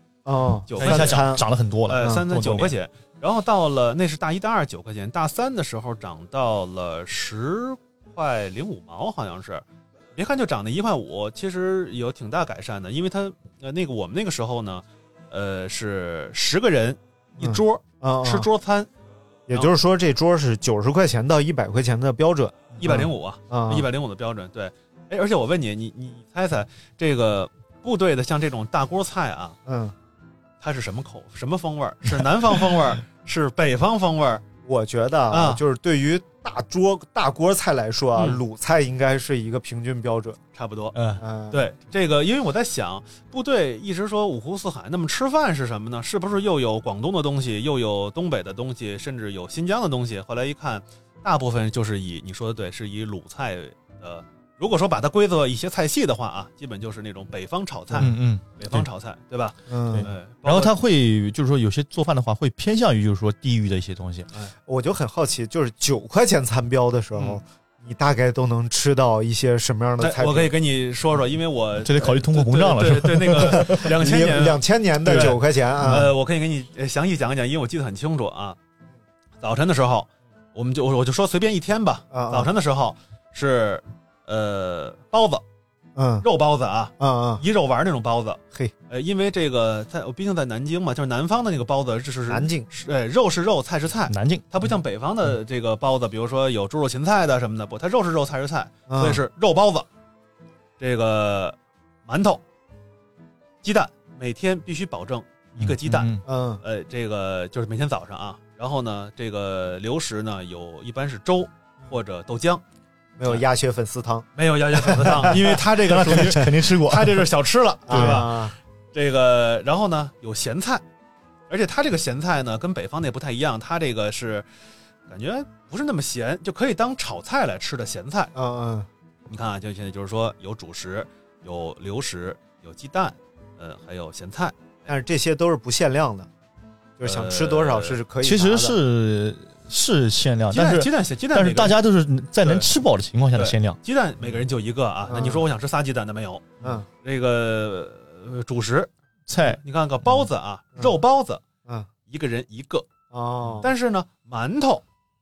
哦，九但一块下饭钱，涨餐涨了很多了，呃，三餐动九九块块钱，然后到了那是大一大二九块钱，大三的时候涨到了十块零五毛，好像是。别看就涨了一块五，其实有挺大改善的，因为它呃那个我们那个时候呢，呃是十个人一桌、啊，吃啊，桌餐，也就是说这桌是九十块钱到一百块钱的标准一百零五啊，啊，一百零五的标准，对。哎，而且我问你，你你猜猜这个部队的像这种大锅菜啊，嗯，它是什么口什么风味儿？是南方风味儿，是北方风味儿？我觉得啊啊，就是对于大桌大锅菜来说啊，嗯鲁菜应该是一个平均标准，差不多。嗯，嗯，，对这个，因为我在想，部队一直说五湖四海，那么吃饭是什么呢？是不是又有广东的东西，又有东北的东西，甚至有新疆的东西？后来一看，大部分就是以你说的对，是以鲁菜呃如果说把它归作一些菜系的话啊，基本就是那种北方炒菜，嗯嗯北方炒菜，对吧？嗯哎然后包括他会就是说有些做饭的话会偏向于就是说地域的一些东西，我就很好奇，就是九块钱餐标的时候，嗯你大概都能吃到一些什么样的菜对，品？我可以跟你说说，因为我这得考虑通货膨胀了对对对，对那 个两千年两千年的对九块钱啊，呃，我可以给你呃详细讲一讲，因为我记得很清楚啊。早晨的时候，我们就我我就说随便一天吧。啊啊呃早晨的时候是呃包子，嗯肉包子啊，嗯嗯，一肉丸那种包子。嘿，呃，因为这个在我毕竟在南京嘛，就是南方的那个包子，这是南京嗯是呃肉是肉，菜是菜，南京它不像北方的这个包子，比如说有猪肉芹菜的什么的，不，它肉是肉，菜是菜，所以嗯是肉包子，这个馒头、鸡蛋，每天必须保证一个鸡蛋，嗯嗯呃，这个就是每天早上啊，然后呢，这个流食呢有一般是粥或者豆浆，没有鸭血粉丝汤，没有要要粉丝汤，因为它这个那属肯于定肯定吃过， 它这是小吃了，对吧？啊这个然后呢有咸菜，而且它这个咸菜呢跟北方那不太一样，它这个是感觉不是那么咸，就可以当炒菜来吃的咸菜。嗯你看啊，就现在就是说有主食，有流食，有鸡蛋，呃，还有咸菜。嗯，但是这些都是不限量的，就是想吃多少呃是可以拿 其的。实是是限量，鸡啊但蛋是鸡蛋咸鸡蛋但每个人，是大家都是在能对吃饱的情况下的限量，鸡蛋每个人就一个啊。那你嗯说我想吃仨鸡蛋，那没有。嗯这个呃主食，菜你看个包子啊，嗯肉包子，嗯一个人一个，哦，嗯但是呢，馒头